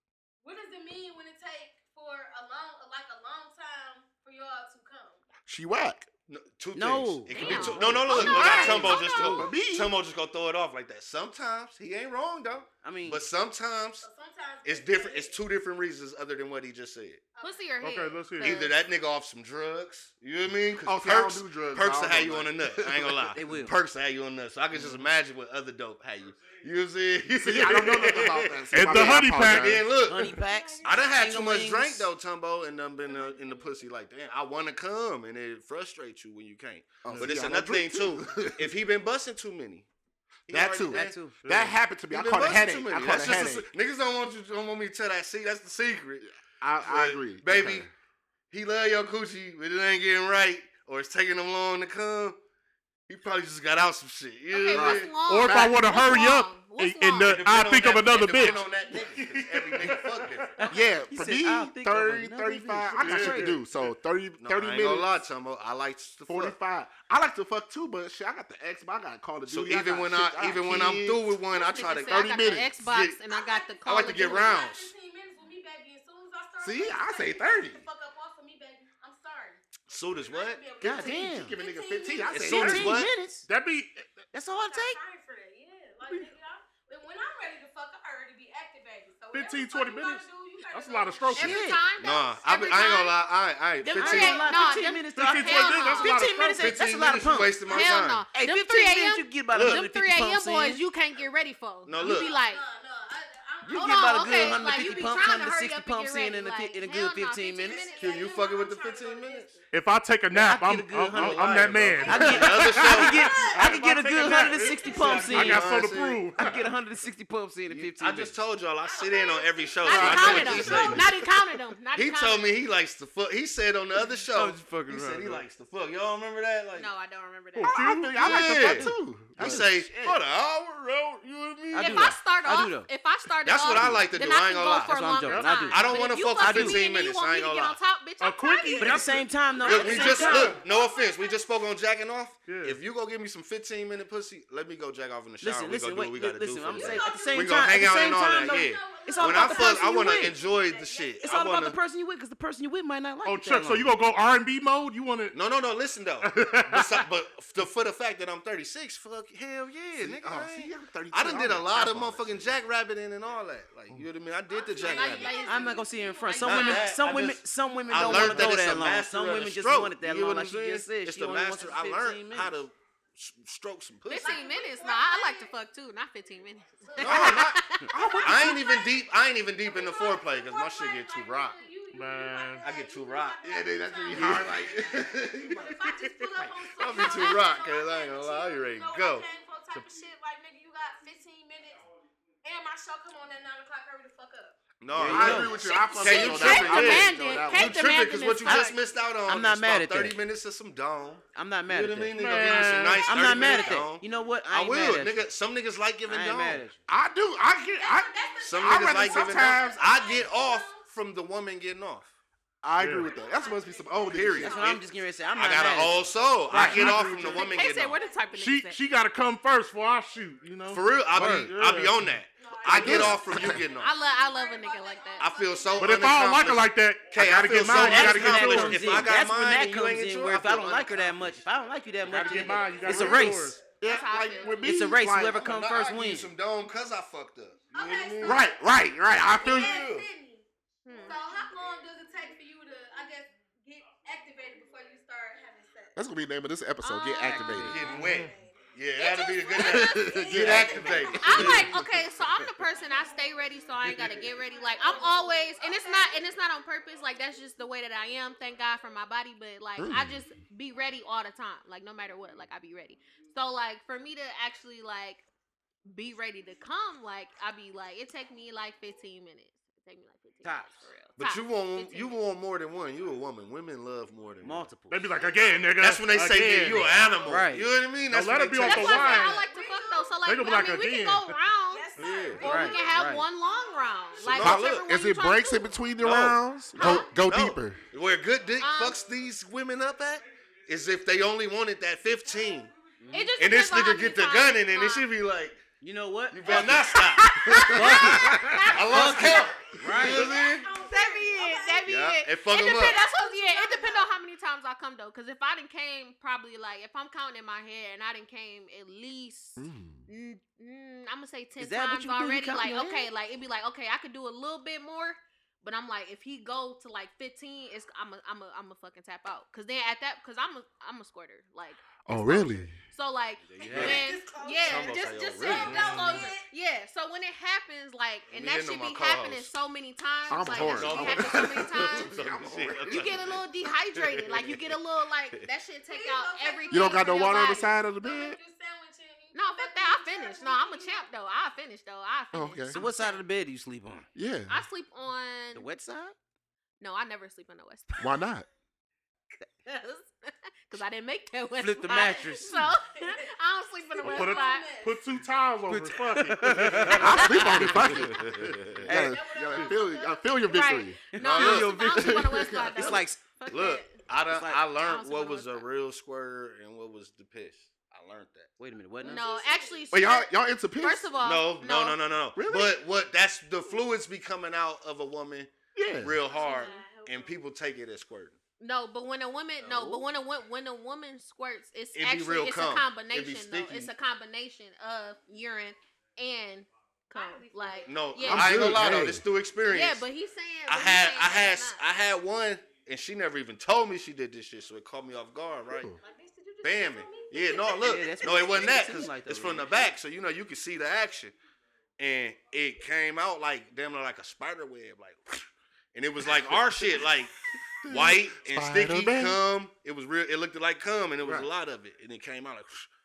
what does it mean when it take for a long, like a long time for y'all to come? She whack. No, two no. things. It could be two. No, no, no. Look, oh, no, Tumbo just go, Tumbo just gonna throw it off like that. Sometimes he ain't wrong though. I mean, but sometimes, so sometimes it's different. It's two different reasons other than what he just said. Pussy or head. Okay, let's hear. Either that nigga off some drugs. You know what I mean? Cause oh, okay, perks, I do drugs. Perks will have you on the nut. I ain't gonna lie. they will. Perks will have you on the nut. So I can just mm-hmm. imagine what other dope had you. You know? See, I don't know nothing about that. So and the honey pack. Yeah, look. Honey packs. I done had too much drink though, Tumbo, and done been uh, in the pussy like, damn, I want to come, and it frustrates with you when you can't. Oh, but it's another thing too. if he been busting too many, that too. that too. That yeah. happened to me. I caught a headache. I caught a headache. A, niggas don't want you. Don't want me to tell that. See, that's the secret. I, I agree, baby. Okay. He love your coochie, but it ain't getting right, or it's taking him long to come. He probably just got out some shit. Yeah. Okay, right. Or if I want to hurry long? up, and, and the, I think of another bitch. yeah, for me, 30, 35. I got shit to do. So 30, no, 30 I minutes. Gonna lie, Chumbo. I like to 45. Fuck. I like to fuck too, but shit, I got the Xbox. I got to call the. So even when I, I even when I'm through with one, I try to 30 minutes. Xbox box, and I got the I like to get rounds. See, I say 30. Soon as what? God damn. Give a nigga 15. I say 15 minutes. That be. That's all I'm. Like, when I'm ready to fuck, I already be activated. So 15, 20 minutes. Do, that's a lot of strokes. Every time, nah, I, be, I ain't gonna lie. I, I ain't. 15, okay, no, 15 minutes. 15, 20 minutes. That's a lot of 15 minutes. That's a lot of pump. wasting my Hell time. No. Hey, 15 minutes you get about look, Them 3 a.m. boys you can't get ready for. No, look. You be like. No, no. You Hold get about a good okay. 150 like, pumps, 160 pumps in in, like, a, in a good 15, 15 minutes. Can you fucking with the 15 minutes? If I take a nap, I'm, I'm, I'm, I'm that man. I get, I get, I can get a good 160 pumps in. I got so to prove. I get 160 pumps in in 15 minutes. I just told y'all, I sit in on every show. Not counted them. Not counted them. He told me he likes to fuck. He said on the other show, he said he likes to fuck. Y'all remember that? No, I don't remember that. I like to fuck too. I say, what an hour, you know what I mean? If I start off, if I start that's what I like to do. Then I ain't gonna lie. That's what I'm joking. I do. I don't want to fuck for 15 minutes. I ain't gonna lie. A quickie. But at the same time, though. Look, we just look. No offense. We just spoke on jacking off. If you go give me some 15 minute pussy, let me go jack off in the shower. Listen, listen, wait. Listen, I'm saying at the same time. We gonna hang out and all that. Yeah. It's all when about I the fuck, person I want to enjoy the shit. It's all I wanna... about the person you with, because the person you with might not like. Oh, Chuck, so you gonna go R and B mode? You want to? No, no, no. Listen though, but for the fact that I'm 36, fuck hell yeah, see, nigga. Oh, I, see, I'm 32. I done did a lot of motherfucking jackrabbiting and all that. Like you know what I mean? I did the jackrabbit. I'm not gonna see it in front. Some women, some women, some women don't want to go that long. Some women just wanted that long. Like she just said, she only wants 15 minutes. how to stroke some pussy. 15 minutes? No, I like to fuck too, not 15 minutes. no, not, I ain't even deep. I ain't even deep in the foreplay because my shit get too rock. Man. I get too rock. Yeah, dude, gonna be hard like. I'll be too rock because I ain't gonna lie. You ready to go. Type of shit, like nigga, you got 15 minutes, and my show come on at nine o'clock. Hurry the fuck up. No, yeah, I agree with you. I fucking you know it? Can you Kate it? because what you just missed out on. I'm not mad at that. Thirty minutes of some dome. I'm not mad at that. You know what I mean? Nigga, some nice. I'm not mad at that. You know what? I, I will, nigga. Some niggas like giving dome. I do. I get. I, some niggas like giving dome. I get off from the woman getting off. I agree with that. That must be some old period. That's what I'm just getting ready to say. I'm not I got an old soul. Right. I get off from the woman. They said we're the type of she she got to come first before I shoot. You know, for real. I'll be I'll be on that. I get off from you getting off. I love, I love a nigga like that. I feel so. But if I don't like her like that, okay, I gotta get mine. You gotta get yours. If I got that's mine, when that comes in. Where if I don't like her that much, if I don't like you that much, you gotta get mine. it's a race. Yeah, like with me, it's a race. Like, Whoever comes first wins. Some dome, cause I fucked up. Okay, so right, right, right. I feel you. Hmm. So how long does it take for you to, I guess, get activated before you start having sex? That's gonna be the name of this episode. Get ah. activated. Getting wet. Yeah, that'll be a good day. Get activated. I'm like, okay, so I'm the person I stay ready, so I ain't gotta get ready. Like I'm always, and it's not, and it's not on purpose. Like that's just the way that I am. Thank God for my body, but like I mm. just be ready all the time. Like no matter what, like I be ready. So like for me to actually like be ready to come, like I be like, it take me like 15 minutes. It take me like 15 Tops. minutes for real. But you want you want more than one. You a woman. Women love more than. Multiple. They be like again, nigga. That's when they say that again. you an animal. Right. You know what I mean? Now That's let when it be they off That's take the why I said wine. I like to fuck though. So like, They gonna I like, mean, we again. can go round, Yes, Yeah. sir. or Right, we can have right. one long round. So Like now whichever look, one Is you it breaks in between the No. rounds? Huh? Go go No. deeper. Where good dick Um, fucks these women up at is if they only wanted that 15. It just And this depends on how nigga get the gun in and it lie. should be like, You know what? you better not stop. I lost count. Right. You know what I mean? That be it. That be Yeah, it. and fuck it 'em depend, up. That's what, yeah, it depends on how many times I come though. Cause if I didn't came, probably like if I'm counting in my head and I didn't came at least, Mm. mm, mm, I'm gonna say ten Is that what times you do? You already. Like okay, head? like it'd be like okay, I could do a little bit more. But I'm like, if he go to like 15, it's I'm a I'm a I'm a fucking tap out. Cause then at that, cause I'm a I'm a squirter. Like Oh, disclosure. really? So like There you have it. when yeah, just just say really? disclosure. Yeah. So when it happens, like, and that should be co-host. happening so many times. I'm like horny. that shit I'm happens so many times. You get a little dehydrated. Like you get a little like that shit take out don't everything. You don't got no water on the side of the bed? make you sandwich and- No, fuck that. I finished. No, I'm a champ though. I finished though. I Oh, finished. okay. So what side of the bed do you sleep on? Yeah. I sleep on. The wet side? No, I never sleep on the west. Side. Why not? Because I didn't make that west. Flip the side. mattress. So I don't sleep on the west Put, a, side. put two towels over it. Fuck it. I sleep on it. Fuck it. You Hey. gotta, you gotta feel, you feel your victory. No, No, I don't sleep- I don't sleep on the west side. It's like Fuck Look, that. I done, like- I I learned see what what was a real squirter and what was the piss. I learned that. wait a minute, what now? No, actually, Wait, y'all, y'all into piss? First of all, No, no, no, no, no. Really? But what? That's the fluids be coming out of a woman yeah. real hard, and people take it as squirting. No, but when a woman no, No. but when a wo- when a woman squirts, it's It be actually real it's cum. a combination though. It's a combination of urine and cum. Like No, Yeah. I ain't gonna lie though. hey. This through experience. yeah, but he's saying I had, saying I had. I had one, and she never even told me she did this shit, so it caught me off guard, right? Ooh. Like, bitch, did you just Bam it. Yeah, no, look, Yeah, no, it wasn't that because like, it's from the back, so you know you can see the action, and it came out like damn like a spider web, like, and it was like our shit, like white and sticky Spider-Man. cum. It was real. It looked like cum, and it was Right. a lot of it, and it came out like.